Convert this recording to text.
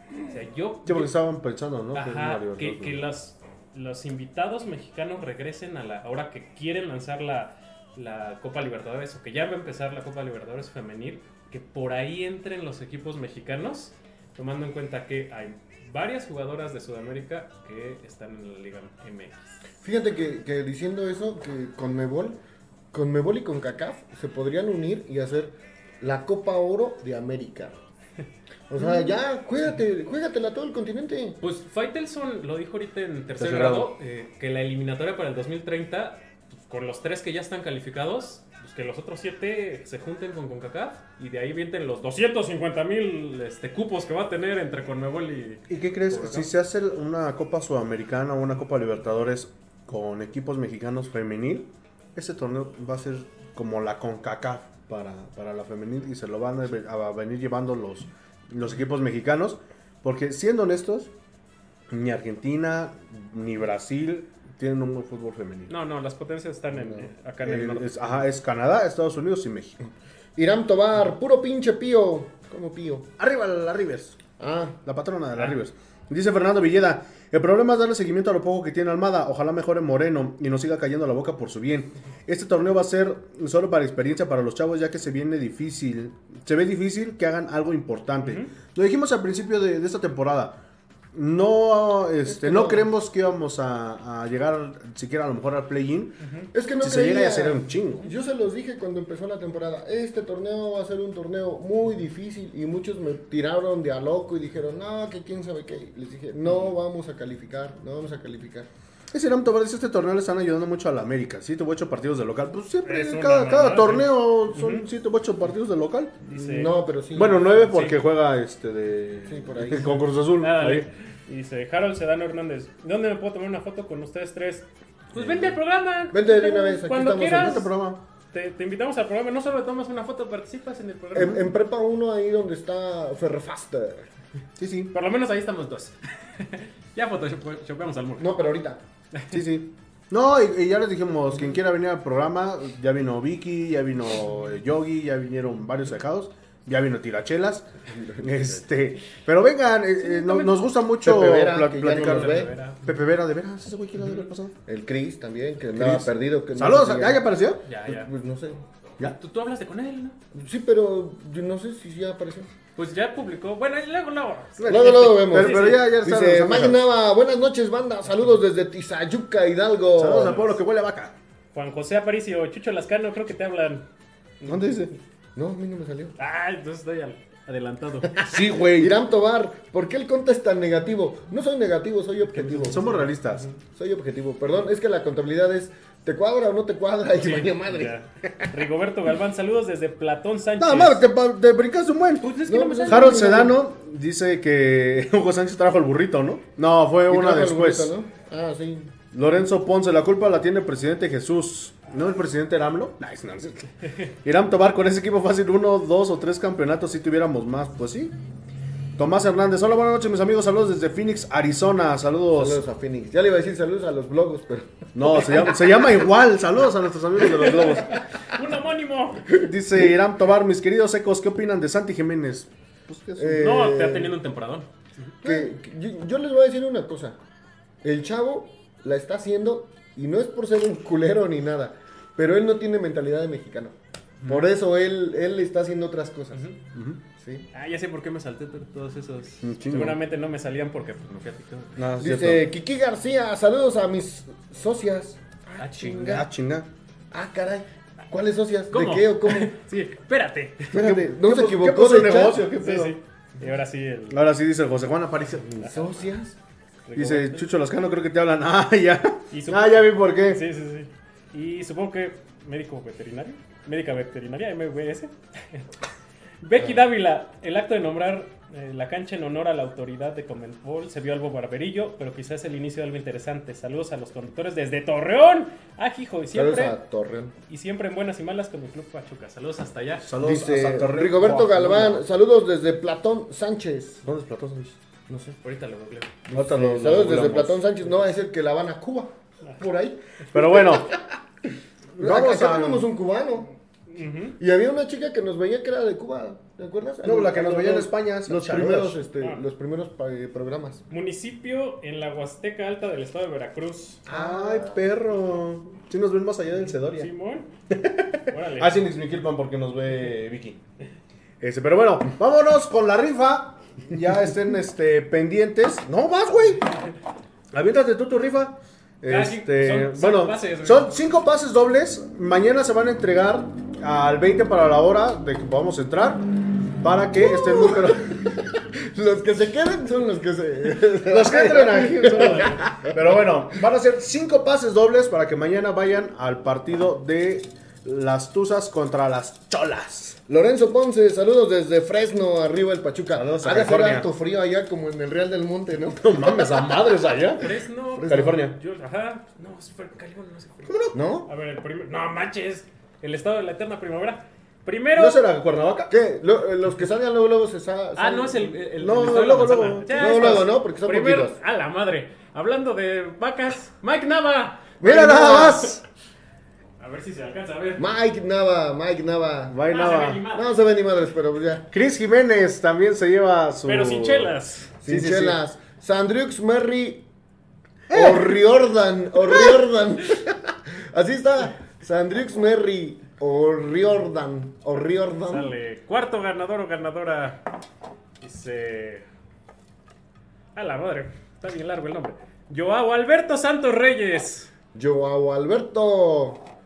O sea, yo... Sí, porque estaban pensando, ¿no? Ajá, que, que los, los invitados mexicanos regresen a la... Ahora que quieren lanzar la, la Copa Libertadores, o que ya va a empezar la Copa Libertadores femenil, que por ahí entren los equipos mexicanos, tomando en cuenta que hay varias jugadoras de Sudamérica que están en la Liga MX. Fíjate que, que diciendo eso, que con Mebol, con Mebol y con CACAF se podrían unir y hacer la Copa Oro de América. O sea, ya, juégate, juégatela a todo el continente. Pues Faitelson lo dijo ahorita en tercer Tercer grado, grado. eh, que la eliminatoria para el 2030, pues, con los tres que ya están calificados, pues que los otros siete se junten con CONCACAF y de ahí vienten los 250 mil este, cupos que va a tener entre Conmebol y... ¿Y qué crees? Si se hace una Copa Sudamericana o una Copa Libertadores con equipos mexicanos femenil, ese torneo va a ser como la CONCACAF para, para la femenil y se lo van a venir llevando los, los equipos mexicanos. Porque siendo honestos, ni Argentina ni Brasil tienen un buen fútbol femenil. No, no, las potencias están en, eh, acá en el Eh, norte. es, ajá, es Canadá, Estados Unidos y México. Irán Tobar, puro pinche pío. ¿Cómo pío? Arriba la Rivers. Ah, La patrona de la Ah. Rivers. Dice Fernando Villeda, el problema es darle seguimiento a lo poco que tiene Almada. Ojalá mejore Moreno y no siga cayendo la boca por su bien. Este torneo va a ser solo para experiencia para los chavos ya que se viene difícil. Se ve difícil que hagan algo importante. Lo dijimos al principio de, de esta temporada. No, este, no creemos que íbamos a, a llegar siquiera a lo mejor al play-in. es que no Si se llega ya sería un chingo. Yo se los dije cuando empezó la temporada. Este torneo va a ser un torneo muy difícil. Y muchos me tiraron de a loco y dijeron, no, que quién sabe qué. Les dije, no vamos a calificar, no vamos a calificar. Ese Irán Tobar dice, este torneo le están ayudando mucho a la América. 7 u 8 partidos de local. Pues siempre, Es cada, cada torneo sí. son Ujú. 7 u 8 partidos de local. Dice, No, pero sí. Bueno, 9 porque Sí. juega este de... Sí, por ahí. Con Cruz Azul. Nada, ahí. Le- Dice Harold Sedano Hernández, ¿dónde me puedo tomar una foto con ustedes tres? Pues vente al programa. Vente de una vez, aquí Cuando estamos en quieras. Este programa. Te, te invitamos al programa, no solo tomas una foto, participas en el programa. En, en prepa 1 ahí donde está Ferrefaster. Sí, sí. Por lo menos ahí estamos dos. ya photoshopeamos al muro. No, pero ahorita. Sí, sí. No, y, y ya les dijimos, quien quiera venir al programa, ya vino Vicky, ya vino eh, Yogi, ya vinieron varios dejados, ya vino Tirachelas. este, pero vengan, eh, eh, no- nos gusta mucho Pepe Vera, pla- que ya platicar. no nos ve. Pepe Vera. De veras, ese güey de haber pasado. El Chris también, que andaba Chris. perdido. Que no Saludos, ¿ya, ya apareció? Ya, Pues, ya. pues no sé. Ya. Tú, tú hablaste con él, ¿no? Sí, pero yo no sé si ya apareció. Pues ya publicó. Bueno, y luego, luego. Luego, luego vemos. Pero, Sí, pero sí. ya, ya está. Dice Mike Nava, buenas noches, banda. Saludos desde Tizayuca, Hidalgo. Saludos al pueblo que huele a vaca. Juan José Aparicio, Chucho Lascano, creo que te hablan. ¿Dónde dice? No, a mí no me salió. Ah, entonces estoy al- adelantado. Sí, güey. Irán Tobar, ¿por qué el conta es tan negativo? No soy negativo, soy objetivo. Somos realistas. Soy objetivo. Perdón, es que la contabilidad es ¿te cuadra o no te cuadra? Y Sí, vaya madre. ya. Rigoberto Galván, saludos desde Platón Sánchez. Nada más, te, pa- te brincaste un buen. Pues es que No, no, me pues sale. Harold Sedano dice que Hugo Sánchez trajo el burrito, ¿no? No, fue Y una trajo después. burrito, ¿no? Ah, sí. Lorenzo Ponce, la culpa la tiene el presidente Jesús. ¿No el presidente era AMLO? Nice, no. Irán Tobar con ese equipo fácil, uno, dos o tres campeonatos si tuviéramos más. Pues sí. Tomás Hernández, hola, buenas noches mis amigos, saludos desde Phoenix, Arizona, saludos. Saludos a Phoenix. Ya le iba a decir saludos a los blogos, pero. No, se llama, se llama igual, saludos a nuestros amigos de los globos. Un homónimo. Dice Irán Tobar, mis queridos ecos, ¿qué opinan de Santi Jiménez? Pues que es un- Eh, No, te ha tenido un temporadón. que- que yo, yo les voy a decir una cosa. El chavo la está haciendo y no es por ser un culero ni nada, pero él no tiene mentalidad de mexicano. Por eso él, él está haciendo otras cosas. Sí. Ah, ya sé por qué me salté to- todos esos. Seguramente no me salían porque pues, no fui a TikTok. No, Dice cierto. Kiki García, saludos a mis socias. Ah, Ah, chinga. chinga. Ah, caray. ¿Cuáles socias? ¿Cómo? ¿De qué o cómo? Sí, espérate. Espérate, no se ¿Qué- equivocó de negocio? ¿Qué Sí, sí. Y ahora sí el... Ahora sí dice José Juan Aparicio. ¿Socias? Dice Chucho Lascano, creo que te hablan. Ah, ya. Ah, ya vi por qué. Sí, sí, sí. Y supongo que médico veterinario, médica veterinaria, MVS. Becky Dávila, el acto de nombrar eh, la cancha en honor a la autoridad de Conmebol se vio algo barberillo, pero quizás el inicio de algo interesante. Saludos a los conductores desde Torreón. Ah, hijo, y Saludos siempre, a Torreón. y siempre en buenas y malas con mi club Pachuca. Saludos hasta allá. Saludos a Dice Rita. Rigoberto Galván, saludos desde Platón Sánchez. ¿Dónde es Platón Sánchez? No sé. Ahorita lo googleo. Ahorita lo- lo Saludos desde. Platón Sánchez, no va a decir que La Habana, Cuba. Por ahí. Pero bueno. Vamos acá a. tenemos un cubano. Y había una chica que nos veía que era de Cuba, ¿te acuerdas? No, la que nos veía en España, Los primeros, este, Ah. los primeros eh, programas. Municipio en la Huasteca Alta del estado de Veracruz. Ay, perro. Sí nos ven más allá del Cedoria. Simón. Órale. Ah, sí, Nixmiquilpan porque nos ve Vicky. Este, pero bueno, vámonos con la rifa. Ya estén este, pendientes. No, vas, güey. Aviéntate tú tu rifa. Este, son cinco bueno, pases, son cinco pases dobles. Mañana se van a entregar al 20 para la hora de que podamos entrar. Para que esté el número. Los que se queden son los que se. Los que entren aquí. Pero bueno, van a ser cinco pases dobles para que mañana vayan al partido de las Tuzas contra las Cholas. Lorenzo Ponce, saludos desde Fresno, arriba el Pachuca. Saludos a Ha de hacer California. harto frío allá como en el Real del Monte, ¿no? No mames, a madres allá. Fresno. California. Yo, ajá. No, se fue California, no se fue. ¿No? A ver, el primer. No manches. El estado de la eterna primavera. Primero. ¿No será Cuernavaca? ¿Qué? Lo- los que salgan luego, luego se Ah, salen- no, es el. el No, el luego, luego. Luego, estás. luego, ¿no? Porque son Primero, poquitos. a la madre. Hablando de vacas, Mike Nava. Mira nada más. A ver si se alcanza a ver. Mike Nava, Mike Nava. Bye, Ah, se. No se ve ni madres, pero ya. Chris Jiménez también se lleva su. Pero sin chelas. Sin Sí, sí, chelas. Sandriux Merry O'Riordan. O'Riordan. Así está. Sandriux Merry O'Riordan. O'Riordan. Sale. Cuarto ganador o ganadora. Dice. A la madre. Está bien largo el nombre. Joao Alberto Santos Reyes. Joao Alberto.